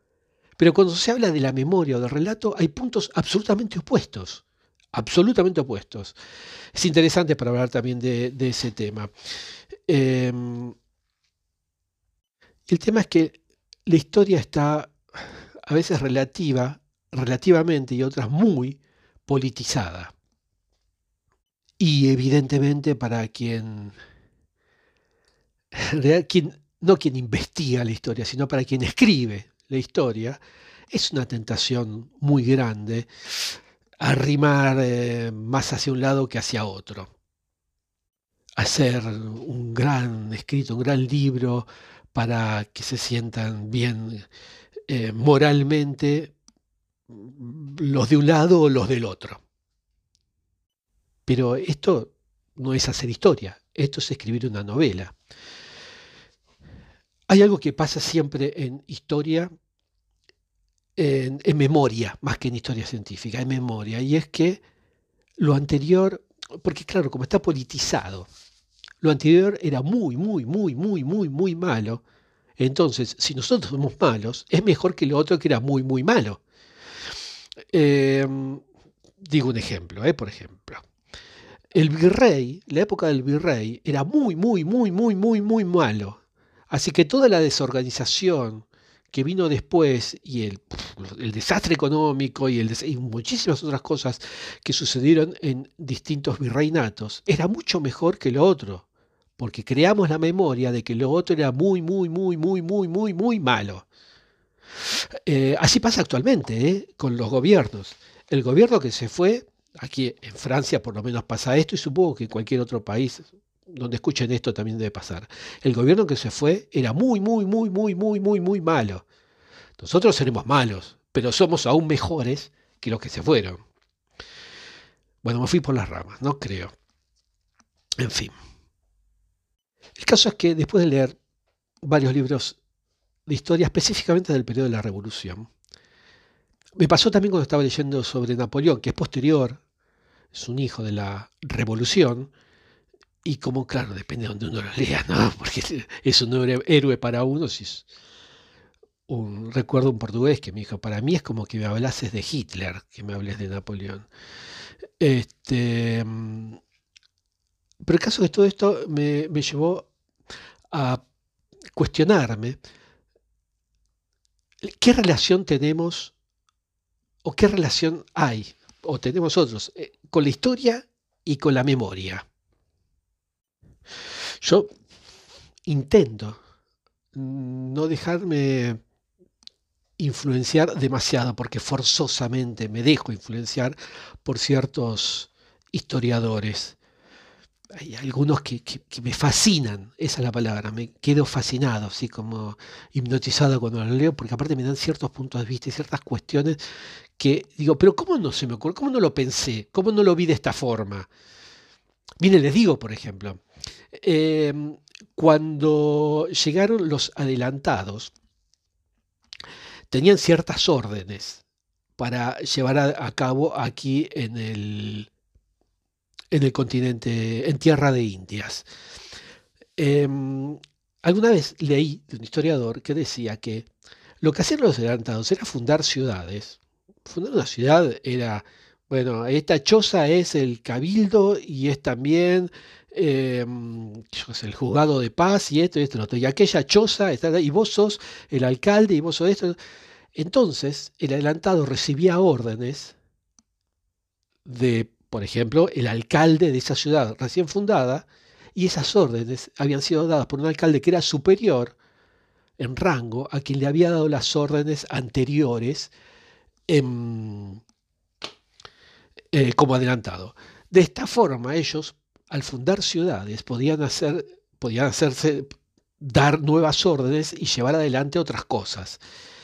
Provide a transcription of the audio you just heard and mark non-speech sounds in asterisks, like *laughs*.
Pero cuando se habla de la memoria o del relato, hay puntos absolutamente opuestos. Absolutamente opuestos. Es interesante para hablar también de, ese tema. Em, el tema es que la historia está a veces relativa, relativamente y otras muy politizada. Y evidentemente para quien, *laughs* quien, no quien investiga la historia, sino para quien escribe la historia, es una tentación muy grande arrimar eh, más hacia un lado que hacia otro. Hacer un gran escrito, un gran libro para que se sientan bien eh, moralmente los de un lado o los del otro. Pero esto no es hacer historia, esto es escribir una novela. Hay algo que pasa siempre en historia en, memoria, más que en historia científica, en memoria, y es que lo anterior, porque claro, como está politizado, lo anterior era muy, muy, muy, muy, muy, muy malo. Entonces, si nosotros somos malos, es mejor que lo otro que era muy, muy malo. Em, digo un ejemplo, eh, por ejemplo. El virrey, la época del virrey, era muy, muy, muy, muy, muy, muy malo. Así que toda la desorganización, que vino después y el, el desastre económico y, el, muchísimas otras cosas que sucedieron en distintos virreinatos, era mucho mejor que lo otro, porque creamos la memoria de que lo otro era muy, muy, muy, muy, muy, muy, muy malo. Eh, así pasa actualmente ¿eh? con los gobiernos. El gobierno que se fue, aquí en Francia por lo menos pasa esto y supongo que en cualquier otro país donde escuchen esto también debe pasar. El gobierno que se fue era muy, muy, muy, muy, muy, muy, muy malo. Nosotros seremos malos, pero somos aún mejores que los que se fueron. Bueno, me fui por las ramas, no creo. En fin. El caso es que después de leer varios libros de historia, específicamente del periodo de la Revolución, me pasó también cuando estaba leyendo sobre Napoleón, que es posterior, es un hijo de la Revolución, y como, claro, depende de donde uno lo lea, ¿no? *laughs* Porque es un héroe para uno. Si un, recuerdo un portugués que me dijo, para mí es como que me hablases de Hitler, que me hables de Napoleón. Este, mm, pero el caso de todo esto me, me llevó a cuestionarme qué relación tenemos o qué relación hay o tenemos nosotros, eh, con la historia y con la memoria. Yo intento no dejarme influenciar demasiado, porque forzosamente me dejo influenciar por ciertos historiadores. Hay algunos que, me fascinan, esa es la palabra, me quedo fascinado, así como hipnotizado cuando los leo, porque aparte me dan ciertos puntos de vista y ciertas cuestiones que digo, pero ¿cómo no se me ocurre? ¿Cómo no lo pensé? ¿Cómo no lo vi de esta forma? Miren, les digo, por ejemplo, em, cuando llegaron los adelantados, tenían ciertas órdenes para llevar a, cabo aquí en el, en el continente, en tierra de Indias. Em, alguna vez leí de un historiador que decía que lo que hacían los adelantados era fundar ciudades. Fundar una ciudad era, bueno, esta choza es el cabildo y es también em, el juzgado de paz y esto y esto y aquella choza, está, y vos sos el alcalde y vos sos esto. Entonces, el adelantado recibía órdenes de, por ejemplo, el alcalde de esa ciudad recién fundada, y esas órdenes habían sido dadas por un alcalde que era superior en rango a quien le había dado las órdenes anteriores eh, como adelantado. De esta forma, ellos, al fundar ciudades, podían hacer, podían hacerse dar nuevas órdenes y llevar adelante otras cosas.